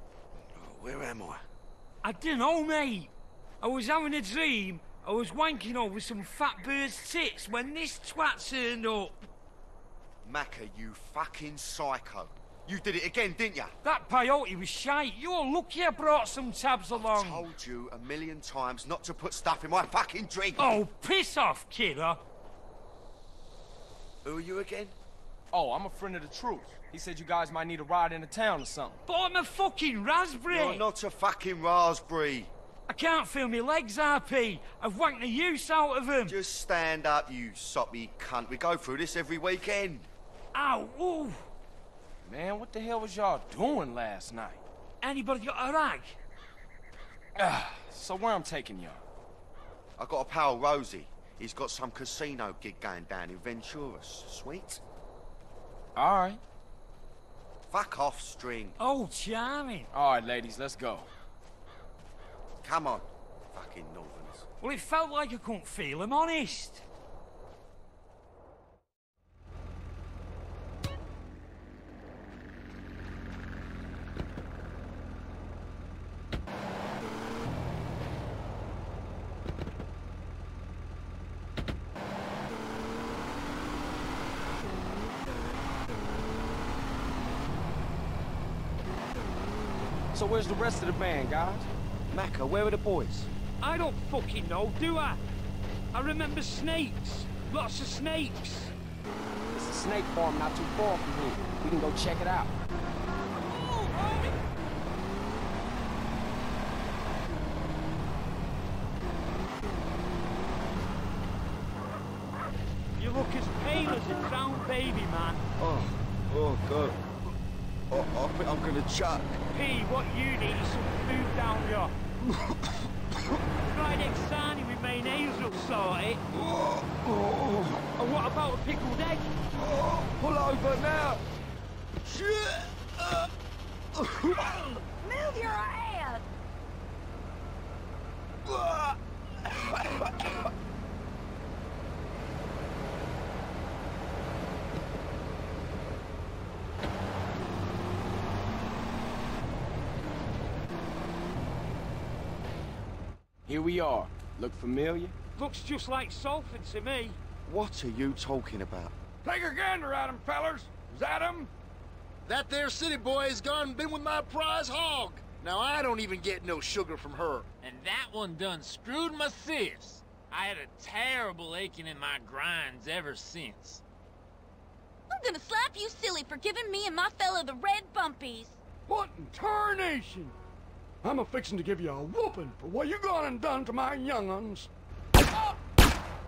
Oh, where am I? I don't know, mate. I was having a dream. I was wanking over some fat bird's tits when this twat turned up. Maccer, you fucking psycho. You did it again, didn't you? That peyote was shite. You're lucky I brought some tabs along. I Told you a million times not to put stuff in my fucking drink. Oh, piss off, kidder. Who are you again? Oh, I'm a friend of the truth. He said you guys might need a ride into town or something. But I'm a fucking raspberry. You're not a fucking raspberry. I can't feel my legs, RP. I've wanked the use out of them. Just stand up, you soppy cunt. We go through this every weekend. Ow, ooh. Man, what the hell was y'all doing last night? Anybody got a rag? Ah, so where I'm taking y'all? I got a pal, Rosie. He's got some casino gig going down in Venturas. Sweet? All right. Fuck off, string. Oh, charming. All right, ladies, let's go. Come on. Fucking Northerns. Well, it felt like I couldn't feel him, honest. So where's the rest of the band, guys? Maccer, where are the boys? I don't fucking know, do I? I remember snakes. Lots of snakes. It's a snake farm not too far from here. We can go check it out. Oh, homie. You look as pale as a drowned baby, man. Oh, oh, God. Oh, I think I'm gonna chuck. P, what you need is some food down here. Fried egg sarnie with mayonnaise will sort it. And what about a pickled egg? Pull over now. Move your ass! Here we are. Look familiar? Looks just like Salford to me. What are you talking about? Take a gander at him, fellers. Is that him? That there city boy has gone and been with my prize hog. Now I don't even get no sugar from her. And that one done screwed my sis. I had a terrible aching in my grinds ever since. I'm gonna slap you silly for giving me and my fella the red bumpies. What in tarnation? I'm a fixin' to give you a whooping for what you gone and done to my young'uns.